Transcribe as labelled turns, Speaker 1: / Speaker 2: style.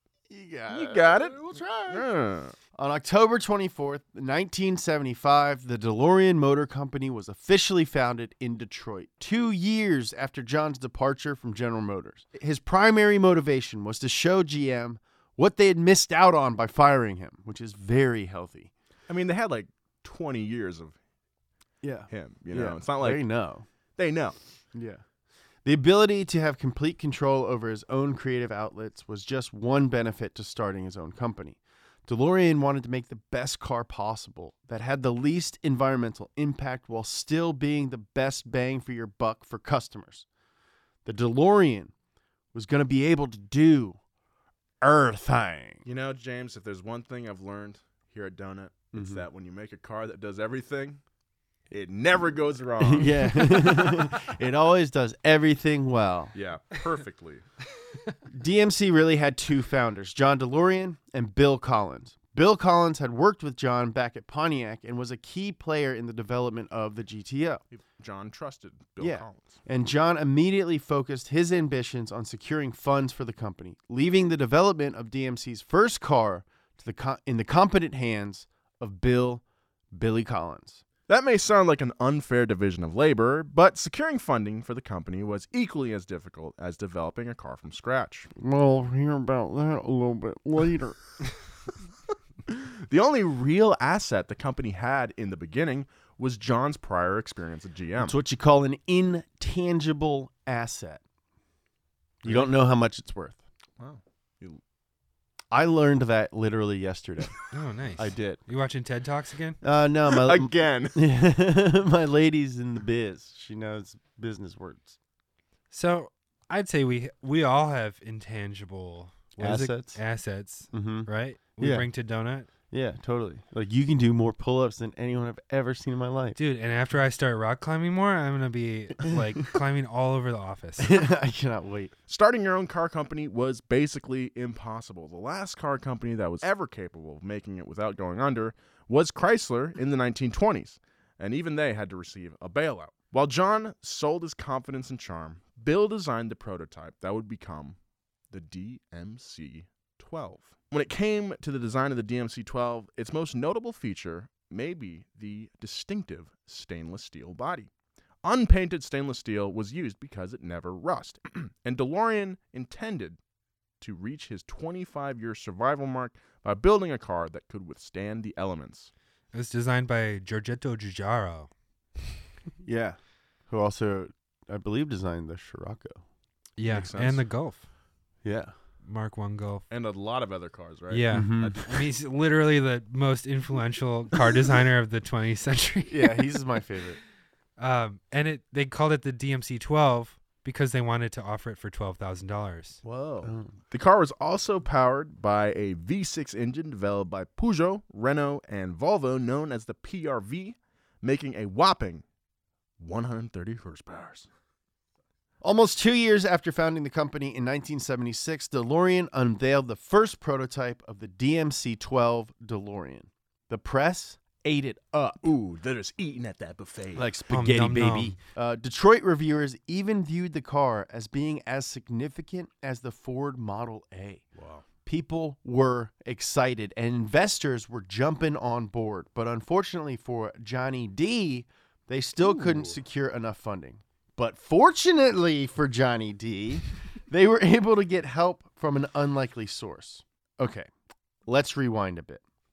Speaker 1: You got
Speaker 2: you got it.
Speaker 1: Uh, We'll try.
Speaker 2: Yeah.
Speaker 1: On October 24th, 1975, the DeLorean Motor Company was officially founded in Detroit, two years after John's departure from General Motors. His primary motivation was to show GM what they had missed out on by firing him, which is very healthy.
Speaker 2: I mean, they had like 20 years of
Speaker 1: Yeah.
Speaker 2: him, you know. It's not like
Speaker 1: They know.
Speaker 2: they know.
Speaker 1: Yeah. The ability to have complete control over his own creative outlets was just one benefit to starting his own company. DeLorean wanted to make the best car possible that had the least environmental impact while still being the best bang for your buck for customers. The DeLorean was going to be able to do everything.
Speaker 2: You know, James, if there's one thing I've learned here at Donut, it's
Speaker 1: Mhm.
Speaker 2: that when you make a car that does everything, It never goes wrong.
Speaker 1: yeah. it always does everything well.
Speaker 2: Yeah, perfectly.
Speaker 1: DMC really had two founders, John DeLorean and Bill Collins. Bill Collins had worked with John back at Pontiac and was a key player in the development of the GTO.
Speaker 2: John trusted Bill
Speaker 1: Yeah.
Speaker 2: Collins.
Speaker 1: And John immediately focused his ambitions on securing funds for the company, leaving the development of DMC's first car to the co- in the competent hands of Bill Billy Collins.
Speaker 2: That may sound like an unfair division of labor, but securing funding for the company was equally as difficult as developing a car from scratch.
Speaker 1: We'll hear about that a little bit later.
Speaker 2: The only real asset the company had in the beginning was John's prior experience at GM.
Speaker 1: It's what you call an intangible asset. You don't know how much it's worth.
Speaker 2: Wow. You-
Speaker 1: I learned that literally yesterday.
Speaker 3: Oh, nice.
Speaker 1: I did.
Speaker 3: You watching TED Talks again?
Speaker 1: Uh, no, my
Speaker 2: Again.
Speaker 1: my lady's in the biz. She knows business words.
Speaker 3: So I'd say we we all have intangible what is it?
Speaker 1: Assets.
Speaker 3: Assets,
Speaker 1: Mm-hmm.
Speaker 3: right? We
Speaker 1: Yeah.
Speaker 3: bring to donut,
Speaker 1: Yeah, totally. Like you can do more pull-ups than anyone I've ever seen in my life.
Speaker 3: dude. And after I start rock climbing more, I'm gonna be like climbing all over the office.
Speaker 1: I cannot wait.
Speaker 2: Starting your own car company was basically impossible. The last car company that was ever capable of making it without going under was Chrysler in the 1920s, and even they had to receive a bailout. While John sold his confidence and charm, Bill designed the prototype that would become the DMC 12. When it came to the design of the DMC 12, its most notable feature may be the distinctive stainless steel body. Unpainted stainless steel was used because it never rust, and DeLorean intended to reach his 25 year survival mark by building a car that could withstand the elements.
Speaker 3: It was designed by Giorgetto Giugiaro.
Speaker 1: Yeah. Who also, I believe, designed the Scirocco.
Speaker 3: Yeah,
Speaker 2: Makes sense.
Speaker 3: and the Golf,
Speaker 1: Yeah.
Speaker 3: Mark One Golf.
Speaker 2: And a lot of other cars, right?
Speaker 3: Yeah,
Speaker 1: Mhm.
Speaker 3: I mean he's literally the most influential car designer of the 20th century.
Speaker 1: Yeah, he's my favorite.
Speaker 3: um, and it they called it the DMC 12 because they wanted to offer it for twelve thousand dollars.
Speaker 2: Whoa.
Speaker 1: Oh.
Speaker 2: The car was also powered by a V6 engine developed by Peugeot, Renault, and Volvo, known as the PRV, making a whopping 130 horsepower.
Speaker 1: Almost two years after founding the company in 1976, DeLorean unveiled the first prototype of the DMC 12 DeLorean. The press ate it up
Speaker 2: Ooh, they're just eating at that buffet.
Speaker 1: like
Speaker 3: Om
Speaker 1: spaghetti,
Speaker 3: nom nom.
Speaker 1: baby. Uh, Detroit reviewers even viewed the car as being as significant as the Ford Model A.
Speaker 2: wow.
Speaker 1: People were excited and investors were jumping on board. But unfortunately for Johnny D, they still couldn't secure enough funding. But fortunately for Johnny D, they were able to get help from an unlikely source. Okay, let's rewind a bit.